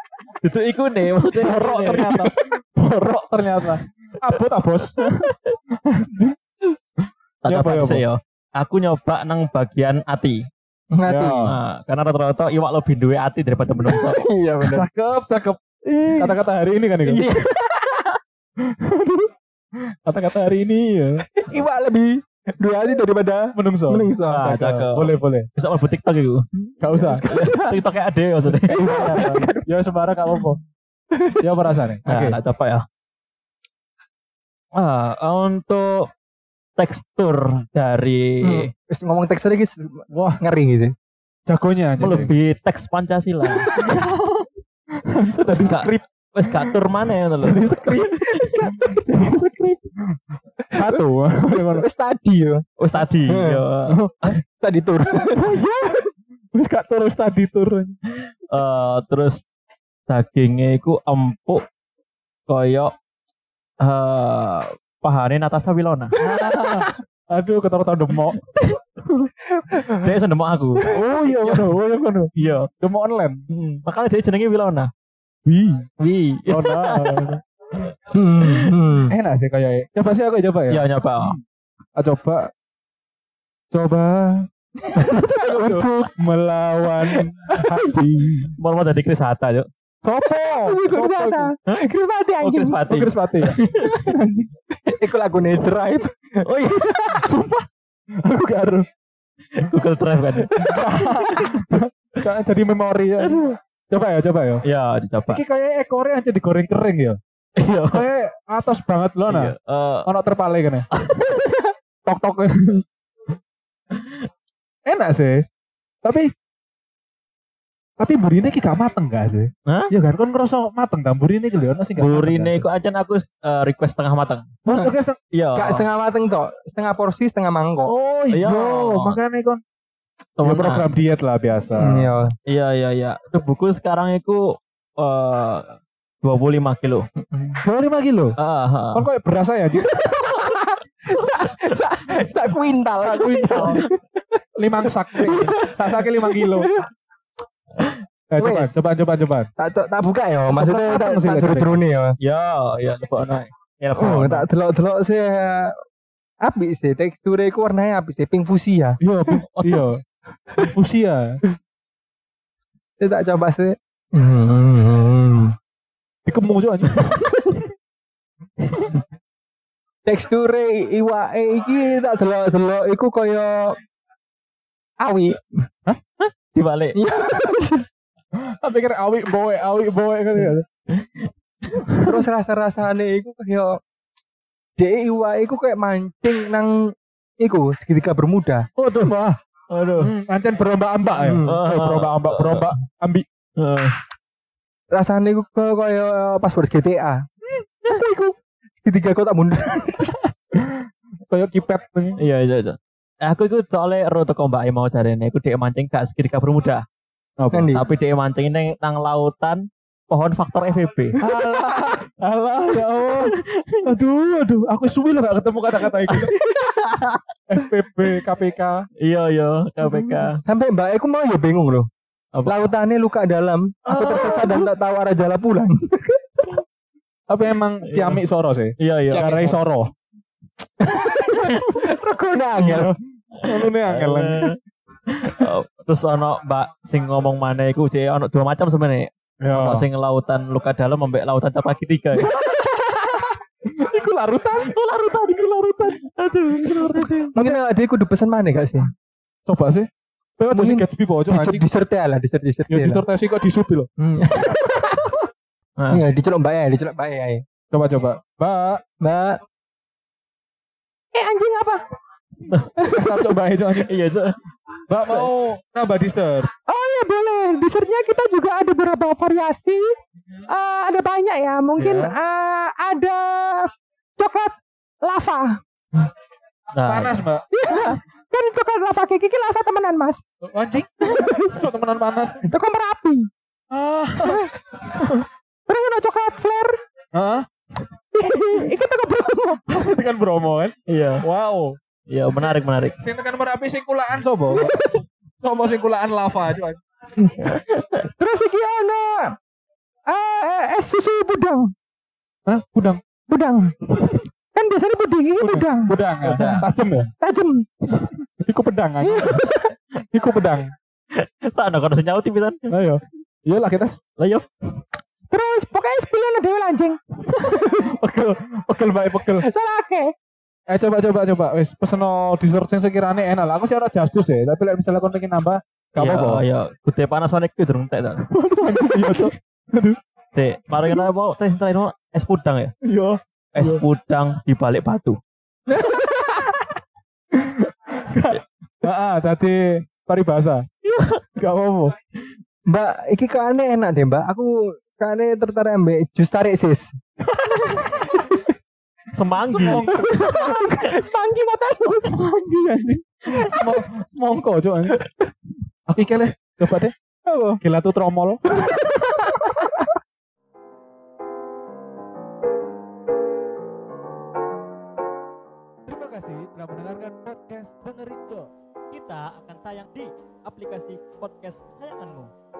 Itu iku nih maksudnya Borok ternyata. Borok ternyata. Abot abos. Tak Ya, apa, coba ya, sih ya. Aku nyoba nang bagian ati. Ngati. Ya. Nah, karena rata-rata iwak lebih duwe ati daripada menungso. Iya benar. Cakep, cakep. Kata-kata hari ini kan itu. Iya. Kata-kata hari ini ya. Iwak lebih dua hati daripada Menungso. menungso. Ah, cakep. Boleh, boleh. Bisa mlebu TikTok iku. Gak usah. TikToknya ade maksudnya. ya sembarang gak apa-apa. Ya perasaan nih. Oke. Nah, tak coba ya. Ah, untuk tekstur dari Hmm. Ngomong teks lagi Wah, ngeri gitu. jagonya lebih teks Pancasila. Sudah di skrip. Wes gak tur mana ya lho. Jadi skrip. Jadi skrip. Satu. Wis tadi yo. Wes tadi ya. Tadi tur. Wis gak terus tadi tur. Eh, terus dagingnya iku empuk koyo eh pahane Natasha Wilona. Aduh, ketara tau demok. Dia sendemok aku. Oh iya, kono. Oh iya, kono. Iya. Demok online. Hmm, makanya dia jenenge Wilona. Wih. Wi. Lona. Hmm. hmm. Enak sih kayak. Coba sih aku coba ya. Iya nyoba. Ah, coba. Coba. untuk melawan hati. Mau mau dari Chris Hatta, Cuk. Sopo? Sopo iku? Chris Pati Oh, anjing. Chris Pati. Oh, Chris Pati? Anjing. Iku lagu Drive. Oh iya, Aku garu. Google Drive kan. Jangan jadi memori ya. Coba ya, coba ya. Iya, dicoba. Iki kayak ekornya aja digoreng kering ya. Iya. Kayak atas banget loh Iya. nah. Eh, Ono terpale kan ya. tok tok. Enak sih. Tapi tapi burine iki gak mateng gak sih? Hah? Ya kan kon ngerasa mateng ta burine iki lho ono sing gak mateng burine iku aja aku eh, request setengah matang. sih? Mas, oke, seteng- Iya. Gak setengah mateng tok, setengah porsi, setengah mangkok. Oh iya, Iya. makanya kon ya, Temenan. program diet lah biasa. Iya. Iya iya iya. Itu buku sekarang itu eh 25 kilo. 25 kilo. Ah, ah. Kon kok berasa ya, Cik? Sak kuintal. Sak kuintal. Limang sak. Sak sak 5 kilo. Eh, coba, coba, coba, coba. Tak tak tak buka ya, maksudnya tak tak Lek, jeru-jerune ya. Ya, ya lebokno. Ya Oh, tak delok-delok sih api sih teksturnya iku warnanya api sih pink fuchsia. Iya, Bu. iya. Fusia. Saya tak coba sih. Hmm. Dikemung anjing. Teksturnya iwake iki tak delok-delok iku kaya awi. Dibalik. Tak pikir awik bowe, awik bowe kan ya. Terus rasa-rasane iku kaya Dek iwake iku kayak mancing nang iku segitiga bermuda. Waduh, wah. Aduh. Hmm, Ancen berombak-ambak ya. Hmm. Eh, berombak-ambak, berombak ambi. Eh, Rasane iku kaya, password GTA. Apa iku? Segitiga kota mundur. Kayak kipet. Iya iya iya. Eh, Aku itu soalnya ro teko Mbak mau jarene aku dhek mancing gak segitiga bermuda. Apa? Ngendi? Tapi dhek mancing nang nang lautan pohon faktor FVB. Alah, alah ya Allah. Aduh, aduh, aku suwi lah gak ketemu kata-kata itu. FPP, KPK. iya iya KPK. Sampai mbak aku mau ya bingung loh. Apa? Lautannya luka dalam. Aku tersesat dan tak tahu arah jalan pulang. Tapi emang Iya. ciamik soro sih. Iya iya. Ciarai soro. Regone angel. Ngono ne angel lan. Eh, Terus ono Mbak sing ngomong mana iku cek ono dua macam sebenarnya. Ya. Ono sing lautan luka dalam ambek lautan cap kaki tiga. ya. Iku larutan. Oh larutan, iku larutan. Aduh, iku larutan. Mungkin dia kudu pesen mana gak sih? Coba sih. Kowe aja sing Gatsby pojok anjing. dessert ya lah, dessert dessert. Ya disertasi kok disupi loh. Hmm. Nah. Iya, diceluk mbak ya, diceluk mbak ya. Coba coba. Mbak, Mbak, Eh anjing apa? kasar coba aja anjing. Iya, Cok. Mbak mau nambah dessert. Oh iya boleh. Dessertnya kita juga ada beberapa variasi. Eh, ada banyak ya. Mungkin Ya. eh, ada coklat lava. Nah, Panas, Mbak. Kan coklat lava kayak Kiki lava temenan mas. Anjing. Cok temenan panas. Itu kan merapi. Ah. Terus ada coklat flare. Hah? Iki toko promo. Pasti tekan Bromo kan? Iya, Wow. iya menarik menarik. Sing tekan Merapi sing kulaan sobo. Sobo sing kulaan lava aja. Terus iki ada eh, es susu budang. Hah? Budang. Budang. Kan biasanya puding ini budang. Budang. ya? Budang. Tajem ya? Tajem. Iku pedang aja. Iku pedang. Sana kalau nyauti pisan. Ayo. Iya lah kita Lah yo. Terus pokoknya sepilihan dewe anjing. pegel, pegel bae pegel. Salah ke. Eh coba coba coba wis peseno dessert sing sekirane enak lah. Aku sih ora justice ya, tapi lek misalnya kon pengen nambah gak Iya, apa-apa. Iya, gede panas iki durung entek ta. Iya. Sik, mari kita mau tes terakhir mau es pudang ya. Iya. Es Iya. pudang di balik batu. Heeh, tadi paribasa. Gak apa-apa. Mbak, iki kane enak deh Mbak. Aku kane tertarik ambek jus tarik sis. Semanggi. Semanggi matamu. Semanggi anjing. Cok anjing. Oke kele, coba deh. Apa? Gila tuh tromol. Terima kasih telah mendengarkan podcast Dengerin Dong. Kita akan tayang di aplikasi podcast kesayanganmu.